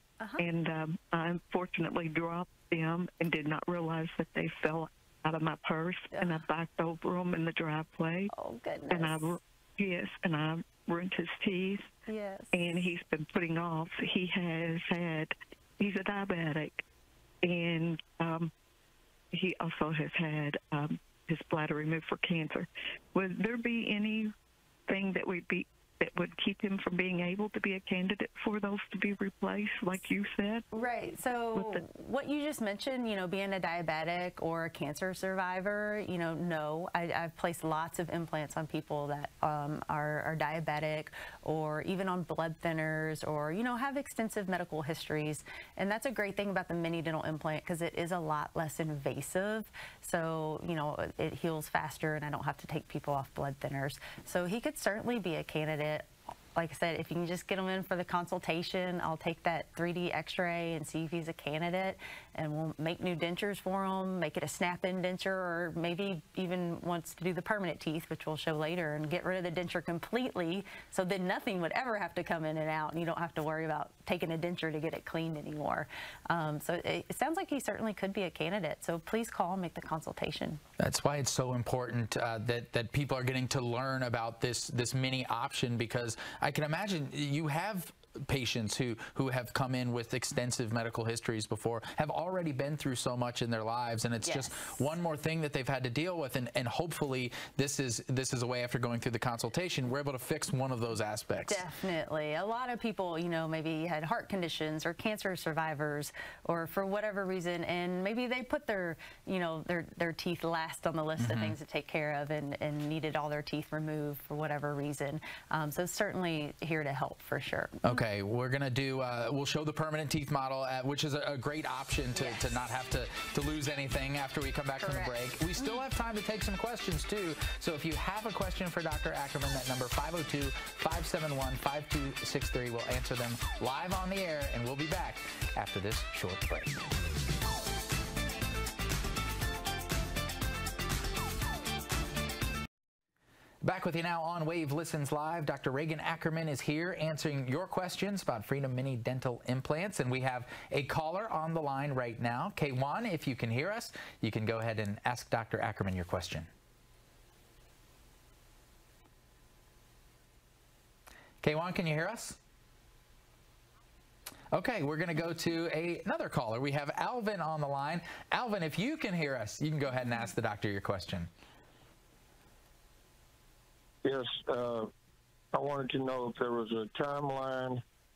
Uh-huh. And um, I unfortunately dropped them and did not realize that they fell out of my purse. And I backed over them in the driveway. Oh, goodness. And I, yes, and I ruined his teeth. Yes. And he's been putting off. He has had, he's a diabetic. And um, he also has had um, his bladder removed for cancer. Would there be anything that we'd be that would keep him from being able to be a candidate for those to be replaced, like you said? Right. So the- what you just mentioned, you know, being a diabetic or a cancer survivor, you know, no, I, I've placed lots of implants on people that um, are, are diabetic or even on blood thinners or, you know, have extensive medical histories. And that's a great thing about the mini dental implant because it is a lot less invasive. So, you know, it heals faster and I don't have to take people off blood thinners. So he could certainly be a candidate like I said, if you can just get him in for the consultation, I'll take that 3D x-ray and see if he's a candidate and we'll make new dentures for him, make it a snap-in denture or maybe even wants to do the permanent teeth, which we'll show later, and get rid of the denture completely so then nothing would ever have to come in and out and you don't have to worry about taking a denture to get it cleaned anymore. Um, so it, sounds like he certainly could be a candidate. So please call and make the consultation. That's why it's so important uh, that that people are getting to learn about this this mini option because I can imagine you have patients who who have come in with extensive medical histories before have already been through so much in their lives and it's just one more thing that they've had to deal with and, and hopefully this is this is a way after going through the consultation we're able to fix one of those aspects Definitely. A lot of people, you know, maybe had heart conditions or cancer survivors or for whatever reason, and maybe they put their, you know, their, their teeth last on the list of things to take care of and, and needed all their teeth removed for whatever reason. Um, so certainly here to help for sure. Okay, we're gonna do. Uh, we'll show the permanent teeth model, uh, which is a, a great option to, Yes. to not have to, to lose anything after we come back from the break. We still have time to take some questions too. So if you have a question for Dr. Ackerman, that number 502-571-5263. We'll answer them live on the air, and we'll be back after this short break. Back with you now on Wave Listens Live. Dr. Regan Ackerman is here answering your questions about Freedom Mini Dental Implants. And we have a caller on the line right now. K1, if you can hear us, you can go ahead and ask Dr. Ackerman your question. K1, can you hear us? Okay, we're going to go to a, another caller. We have Alvin on the line. Alvin, if you can hear us, you can go ahead and ask the doctor your question. Yes, uh, I wanted to know if there was a timeline